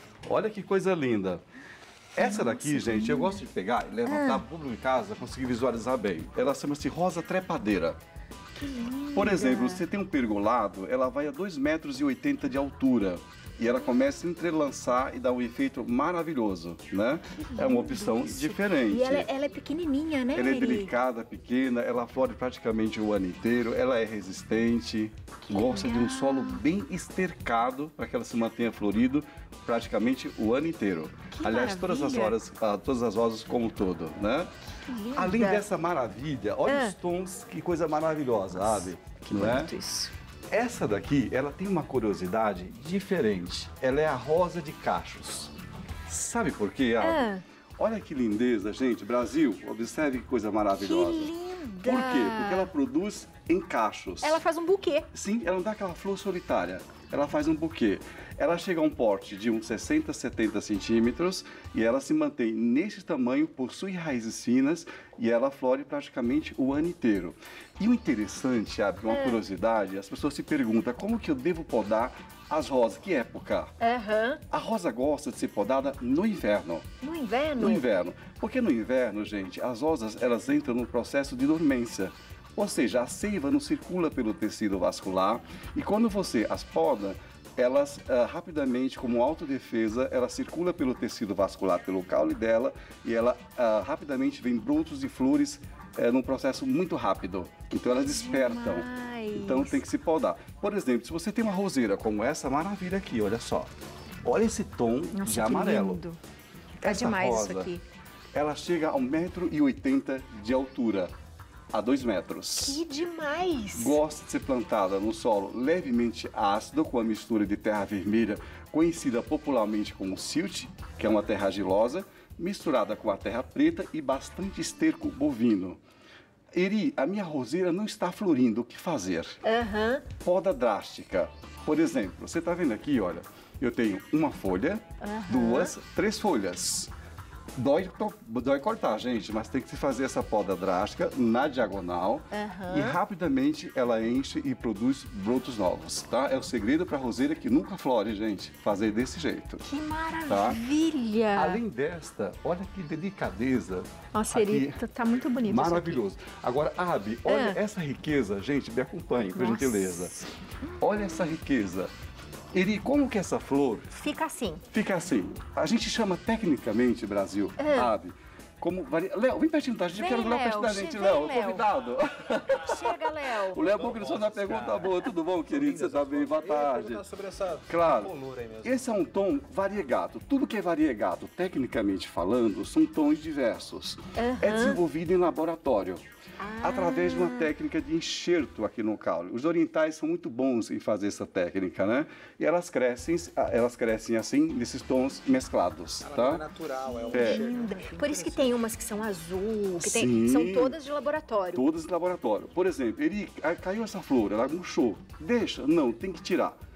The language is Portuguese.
Olha que coisa linda. Essa daqui, gente, eu gosto de pegar e levantar Ah. público em casa, conseguir visualizar bem. Ela chama-se rosa trepadeira. Por exemplo, você tem um pergolado, ela vai a 2,80 metros e 80 de altura. E ela começa a entrelaçar e dá um efeito maravilhoso, né? É uma opção diferente. E ela, é- ela é pequenininha, né, Ela é delicada, pequena, ela flore praticamente o ano inteiro, ela é resistente, gosta de um solo bem estercado para que ela se mantenha florido praticamente o ano inteiro. Que Aliás, todas as maravilha. horas, ah, todas as rosas como um todo, né? Além dessa maravilha, olha Ah. os tons, que coisa maravilhosa, sabe? Que Não é? isso. Essa daqui, ela tem uma curiosidade diferente. Ela é a rosa de cachos. Sabe por quê, Abby? Ah. Olha que lindeza, gente. Brasil, observe que coisa Que maravilhosa. linda! Por quê? Porque ela produz em cachos. Ela faz um buquê. Sim, ela não dá aquela flor solitária. Ela faz um buquê. Ela chega a um porte de uns 60, 70 centímetros e ela se mantém nesse tamanho, possui raízes finas e ela flore praticamente o ano inteiro. E o interessante, sabe, uma curiosidade, as pessoas se perguntam como que eu devo podar as rosas, que época? Aham. A rosa gosta de ser podada no inverno. No inverno? No inverno. Porque no inverno, gente, as rosas elas entram no processo de dormência. Ou seja, a seiva não circula pelo tecido vascular e quando você as poda, elas ah, rapidamente, como autodefesa, ela circula pelo tecido vascular, pelo caule dela e ela ah, rapidamente vem brotos e flores eh, num processo muito rápido. Então elas despertam. Demais. Então tem que se podar. Por exemplo, se você tem uma roseira como essa maravilha aqui, olha só. Olha esse tom Nossa, de amarelo. lindo. Tá Essa demais rosa, isso aqui. Ela chega a 1,80m de altura, a 2 metros. Que demais! Gosta de ser plantada no solo levemente ácido, com a mistura de terra vermelha, conhecida popularmente como silt, que é uma terra argilosa, misturada com a terra preta e bastante esterco bovino. Eri, a minha roseira não está florindo, o que fazer? Aham. Poda drástica. Por exemplo, você está vendo aqui, olha, eu tenho uma folha, duas, três folhas. Dói, dói cortar, gente, mas tem que se fazer essa poda drástica na diagonal Aham. e rapidamente ela enche e produz brotos novos, tá? É o segredo para roseira que nunca flore, gente, fazer desse jeito. Que maravilha! Além desta, olha que delicadeza. Nossa, aqui. Eri, tá- tá muito bonito. Maravilhoso. Agora, Abi, olha Ah. essa riqueza, gente, me acompanhe, por Nossa. gentileza. Olha essa riqueza. Eri, como que essa flor Fica assim. fica assim? A gente chama tecnicamente, Brasil, Ah. Abi, como varia... Léo, vem pertinho da gente, eu quero Léo pertinho da Léo, gente, Léo, Léo. convidado. Chega, Léo. O Léo começou na pergunta boa, tudo bom, querido? Você tá bem? Boa tarde. sobre essa Claro. colura aí mesmo. Esse é um tom variegato. Tudo que é variegato, tecnicamente falando, são tons diversos. É desenvolvido em laboratório. Através de uma técnica de enxerto aqui no caule. Os orientais são muito bons em fazer essa técnica, né? E elas crescem, elas crescem assim, nesses tons mesclados, Ela não é tá? natural, é um É. Por isso que tem umas que são azul, que tem, Sim. são todas de laboratório. Todas de laboratório. Por exemplo, ele ah, caiu essa flor, ela murchou. Deixa? Não, tem que tirar.